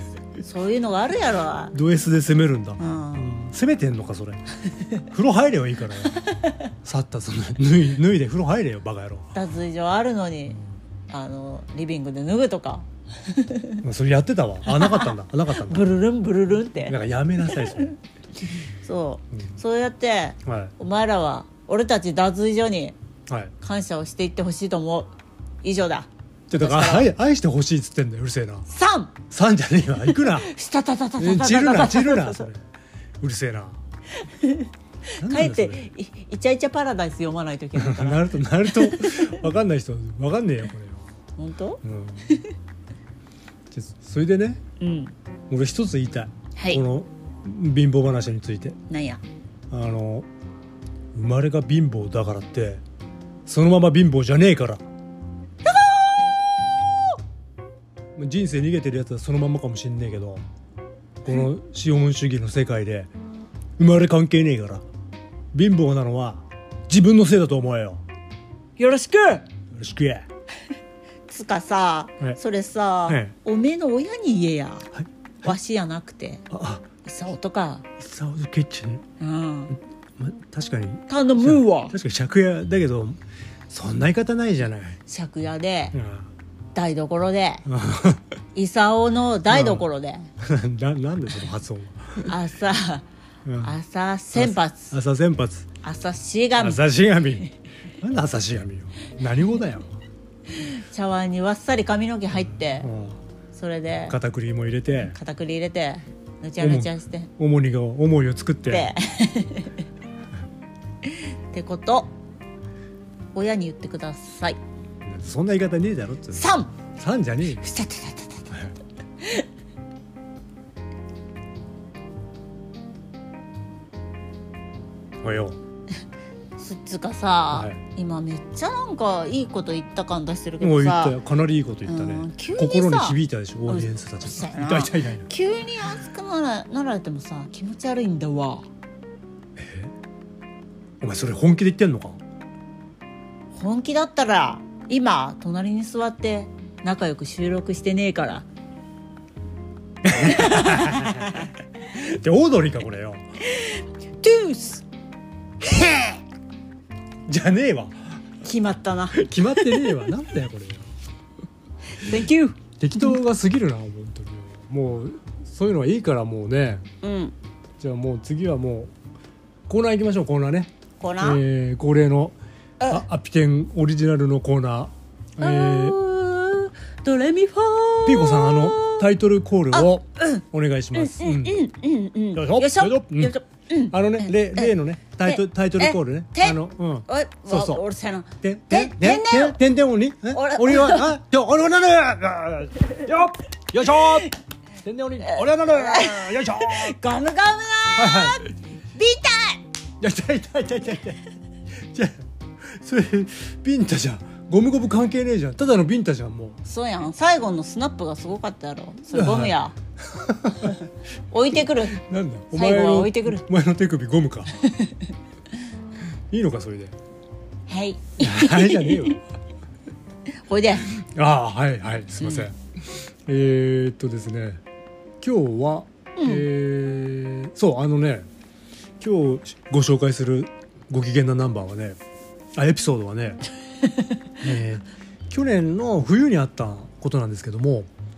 そういうのがあるやろ、ド S で攻めるんだ、うん、攻めてんのかそれ 風呂入ればいいからよ去ったその脱い脱いで風呂入れよバカ野郎、脱衣所あるのにあのリビングで脱ぐとかまあそれやってたわあなかったんだあなかったんだブルルンブルルンってなんかやめなさいそれそう、うんそうやってはお前らは俺たち脱衣所にいはい感謝をしていってほしいと思う以上だじゃだから愛愛してほしいっつってんだようるせえな3さんじゃねえわ行 くなしたたたたたたたた散るな散るなそれうるせえななんかなえんっだてそれいイチャイチャパラダイス読まないといけないからなると なるとわかんない人わかんねえよこ本当れは、うん、 じゃそれでねうん俺一つ言いたい、はいこの貧乏話についてなんやあの生まれが貧乏だからってそのまま貧乏じゃねえから人生逃げてるやつはそのままかもしんねえけどこの資本主義の世界で生まれ関係ねえから貧乏なのは自分のせいだと思えよよよろしくろしくやつかさはいそれさはいおめえの親に言えやはいわしやなくてあそうとかサウドキッチン、うんま、確かに頼むわ確かに借家だけどそんな言い方ないじゃない、借家でうん台所で伊オの台所で ななんでその発音は朝うん朝先発朝先発朝しがみ朝しが みなんで朝しがみよ何語だよ、茶碗にわっさり髪の毛入ってうん、それで片栗も入れて片栗入れてぬちゃぬちゃして重荷が重いを作ってってってこと親に言ってくださいそんな言い方ねえだろっつうの3さんじゃねえよしたたたたたおよつつかさ、はい今めっちゃなんかいいこと言った感出してるけもどう言ったさよかなりいいこと言ったねうん急にさ心に響いたでしょオーディエンスたちそう痛やない痛い痛い急に熱くならなられてもさ気持ち悪いんだわお前それ本気で言ってんのか本気だったら今隣に座って仲良く収録してねえからでオードリーかこれよトゥースじゃねえわ決まったな決まってねえわなんだよこれよ Thank you 適当が過ぎるな本当にもうそういうのはいいからもうねうんじゃあもう次はもうコーナー行きましょうコーナーね、こえら、ー恒例のあアピテンオリジナルのコーナー、えー、あードレミファーピーコさんあのタイトルコールをお願いします、うんうんうんうんよいしょよいしょよよいしょいしょうんあのね例例のねタイトえルタイトルコールねえあのうんおいそうわそううるせえなてんててんてんんてんだよてんてん鬼え俺鬼はあじゃ俺はなるよっよいしょてんてん鬼俺はなるよいしょはいガムガムなはいビタいや痛い痛い痛い痛い痛いじゃあそれビンタじゃんゴムゴム関係ねえじゃんただのビンタじゃんもうそうやん最後のスナップがすごかったやろそれゴムや置いてくるなんだお最前後はの置いてくるお前の手首ゴムかいいのかそれではいあれじゃねえよおいでああはいはいすいません、えー、っとですね今日は、えーそうあのね今日ご紹介するご機嫌なナンバーはねあエピソードは ね、えー去年の冬にあったことなんですけども